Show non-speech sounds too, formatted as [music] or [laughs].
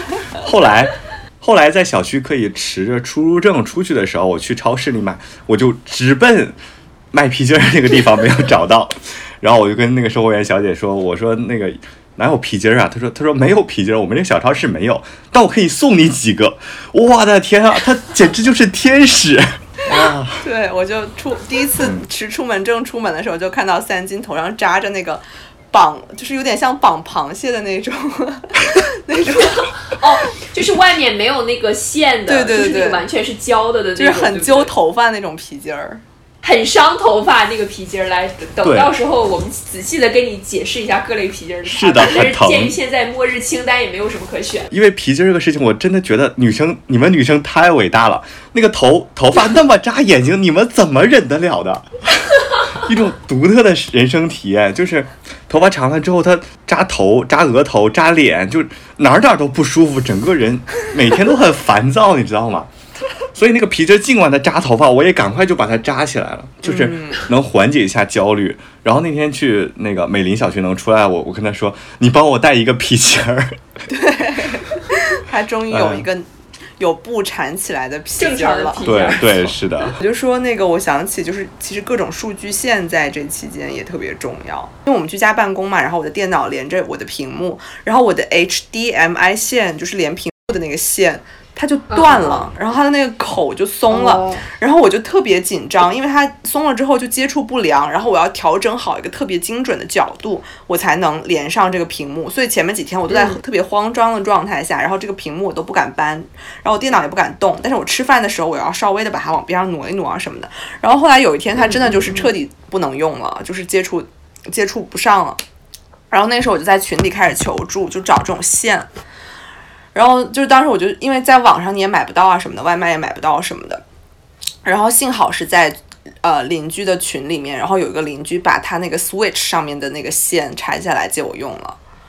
[laughs] 后来，后来在小区可以持着出入证出去的时候，我去超市里买，我就直奔卖皮筋儿那个地方，没有找到。然后我就跟那个售货员小姐说：“我说那个哪有皮筋儿啊？”她说：“她说没有皮筋儿，我们这小超市没有，但我可以送你几个。”我的天啊，她简直就是天使啊！[laughs] 对，我就出第一次持出门证出门的时候，就看到三金头上扎着那个绑，就是有点像绑螃蟹的那种 [laughs] 那种，[laughs] 哦，就是外面没有那个线的，对对对就是那个完全是胶的的那就，是很揪头发那种皮筋儿。很伤头发那个皮筋儿来，等到时候我们仔细的跟你解释一下各类皮筋儿的是的但是鉴于现在末日清单也没有什么可选，因为皮筋儿这个事情，我真的觉得女生，你们女生太伟大了。那个头头发那么扎眼睛，你们怎么忍得了的？[laughs] 一种独特的人生体验，就是头发长了之后，它扎头、扎额头、扎脸，就哪儿哪儿都不舒服，整个人每天都很烦躁，你知道吗？[laughs] 所以那个皮筋儿尽管它扎头发，我也赶快就把它扎起来了，就是能缓解一下焦虑。然后那天去那个美林小学能出来，我我跟他说，你帮我带一个皮筋儿。[laughs] 对他终于有一个、有布缠起来的皮筋儿了。对对是的，[laughs] 我就说那个，我想起就是，其实各种数据线在这期间也特别重要，因为我们居家办公嘛，然后我的电脑连着我的屏幕，然后我的 HDMI 线就是连屏幕的那个线，它就断了，然后它的那个口就松了，哦然后我就特别紧张，因为它松了之后就接触不良，然后我要调整好一个特别精准的角度，我才能连上这个屏幕。所以前面几天我都在嗯特别慌张的状态下，然后这个屏幕我都不敢搬，然后我电脑也不敢动，但是我吃饭的时候我要稍微的把它往边上挪一挪啊什么的。然后后来有一天它真的就是彻底不能用了，就是接触接触不上了。然后那时候我就在群里开始求助，就找这种线。然后就是当时我就因为在网上你也买不到啊什么的，外卖也买不到什么的。然后幸好是在呃邻居的群里面，然后有一个邻居把他那个 Switch 上面的那个线拆下来借我用了。